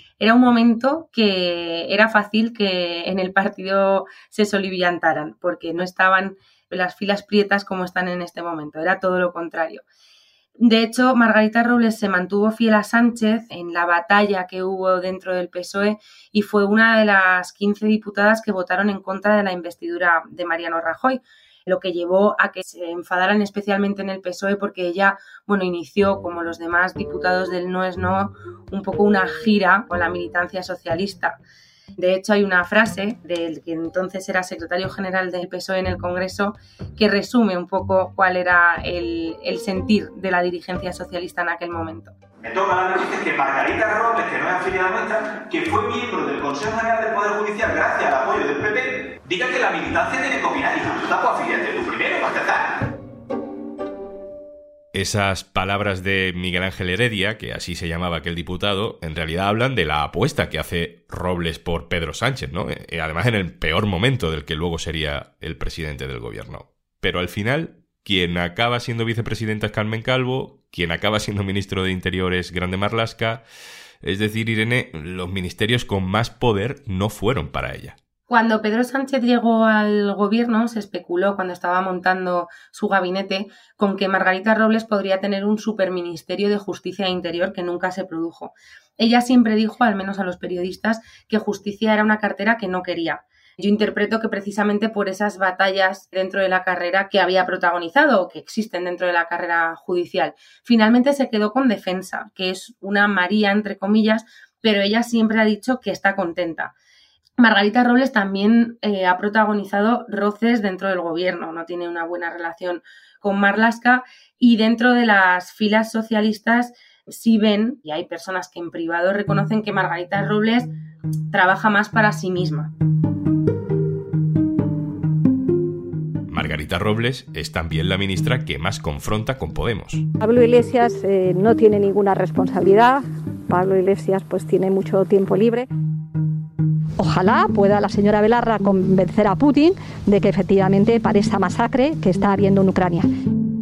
era un momento que era fácil que en el partido se soliviantaran, porque no estaban las filas prietas como están en este momento, era todo lo contrario. De hecho, Margarita Robles se mantuvo fiel a Sánchez en la batalla que hubo dentro del PSOE y fue una de las 15 diputadas que votaron en contra de la investidura de Mariano Rajoy lo que llevó a que se enfadaran especialmente en el PSOE porque ella, bueno, inició, como los demás diputados del No es No, un poco una gira con la militancia socialista. De hecho, hay una frase del que entonces era secretario general del PSOE en el Congreso que resume un poco cuál era el, el sentir de la dirigencia socialista en aquel momento. Me toca la noticia que Margarita Robles, que no es afiliada nuestra, que fue miembro del Consejo General del Poder Judicial gracias al apoyo del PP, diga que la militancia tiene que opinar. Y tú estás afiliate tú primero para empezar. Esas palabras de Miguel Ángel Heredia, que así se llamaba aquel diputado, en realidad hablan de la apuesta que hace Robles por Pedro Sánchez, ¿no? Eh, además en el peor momento del que luego sería el presidente del gobierno. Pero al final, quien acaba siendo vicepresidenta es Carmen Calvo, quien acaba siendo ministro de Interior es Grande Marlasca. Es decir, Irene, los ministerios con más poder no fueron para ella. Cuando Pedro Sánchez llegó al gobierno, se especuló cuando estaba montando su gabinete con que Margarita Robles podría tener un superministerio de justicia e interior que nunca se produjo. Ella siempre dijo, al menos a los periodistas, que justicia era una cartera que no quería. Yo interpreto que precisamente por esas batallas dentro de la carrera que había protagonizado o que existen dentro de la carrera judicial, finalmente se quedó con defensa, que es una María, entre comillas, pero ella siempre ha dicho que está contenta. Margarita Robles también eh, ha protagonizado roces dentro del gobierno, no tiene una buena relación con Marlaska y dentro de las filas socialistas sí ven, y hay personas que en privado reconocen que Margarita Robles trabaja más para sí misma. Margarita Robles es también la ministra que más confronta con Podemos. Pablo Iglesias eh, no tiene ninguna responsabilidad. Pablo Iglesias pues tiene mucho tiempo libre. Ojalá pueda la señora Belarra convencer a Putin de que efectivamente para esa masacre que está habiendo en Ucrania.